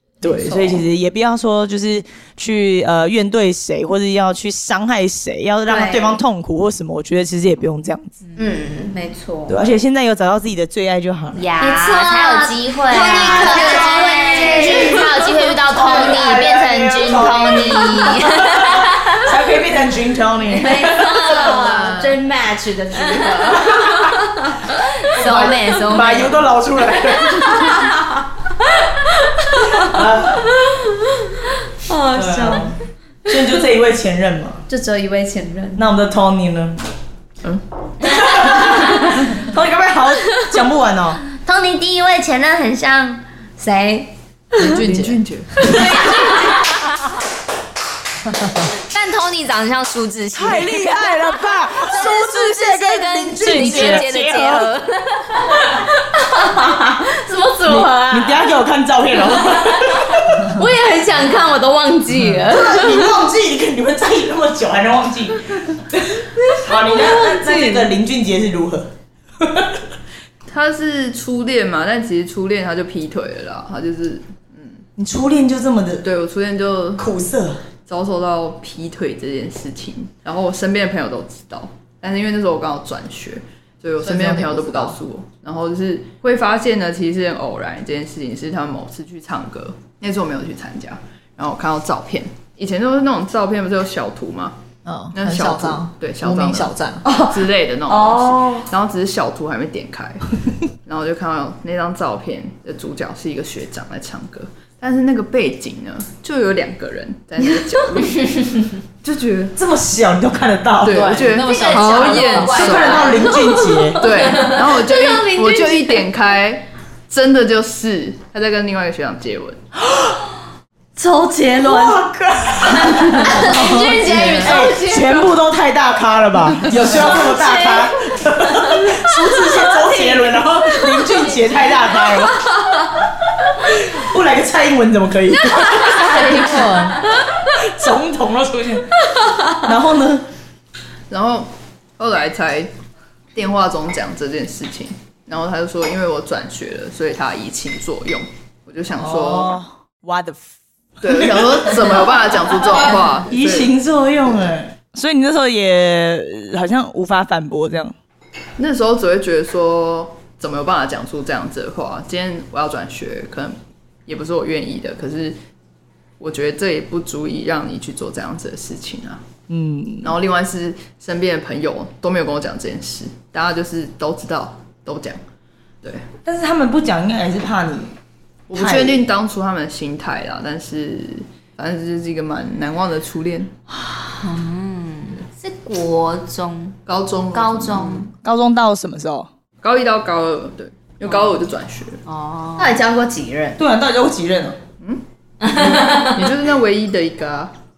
对，所以其实也不要说就是去呃怨对谁，或者要去伤害谁，要让对对方痛苦或什么。我觉得其实也不用这样子，嗯，没错。对。而且现在有找到自己的最爱就好了。呀，没错才有机会啊， Tony 可才有机会，才有机会遇到 Tony，变成君 Tony。才可以变成 Dream Tony。没错，最 match 的组合。 So man, so man。油都捞出来了。好对笑，啊 所以就这一位前任嘛，就只有一位前任。那我们的 Tony 呢？嗯，Tony 该不会好讲不 完哦？ Tony 第一位前任很像谁？林俊杰，俊杰，但 Tony 长得像苏志燮，太厉害 了吧！苏志燮跟林俊杰杰的结结合，合， 什么组合你啊？等一下给我看照片哦。我也很想看，我都忘记了。 你忘记，你你们在一起那么久还能忘记？好，你那那那个林俊杰是如何？他是初恋嘛，但其实初恋他就劈腿了啦，他就是你初恋就这么的 对我初恋就苦涩，遭受到劈腿这件事情，然后我身边的朋友都知道，但是因为那时候我刚好转学，所以我身边的朋友都不告诉我。然后就是会发现呢，其实是很偶然一件事情，是他们某次去唱歌，那次我没有去参加，然后我看到照片，以前都是那种照片，不是有小图吗？嗯，那很小小张张，对小无张名的小哦站，之类的那种东西，然后只是小图还没点 开，然后我就看到那张照片的主角是一个学长在唱歌，但是那个背景呢，就有两个人在那个角落， 就觉得这么小你都看得到，对，我就觉那得么小好张，眼看得熟，到林俊杰。 对，然后我 就这个邻一居我就一点开，真的就是他在跟另外一个学长接吻，周杰伦、我靠！林俊杰与周杰哎全部都太大咖了吧？有需要这么大 咖？苏志燮、周杰伦，然后林俊杰太大咖了。不来个蔡英文怎么可以？蔡英文， 总统都出现，然后呢？然后后来才电话中讲这件事情，然后他就说，因为我转学了，所以他移情作用。我就想说，哦，what the 对，我想说怎么有办法讲出这种话？移情作用哎、所以你那时候也呃好像无法反驳这样。那时候只会觉得说，怎么有办法讲出这样子的话？今天我要转学，可能也不是我愿意的，可是我觉得这也不足以让你去做这样子的事情啊。嗯，然后另外是身边的朋友都没有跟我讲这件事，大家就是都知道都讲，对，但是他们不讲，应该也是怕你。我不确定当初他们的心态啦，但是反正就是一个蛮难忘的初恋，是国中、高中高中高中到什么时候？高一到高二，对，因为高二我就转学了，哦，到底交过几任？对啊，到底有几任啊？你就是那唯一的一个、啊。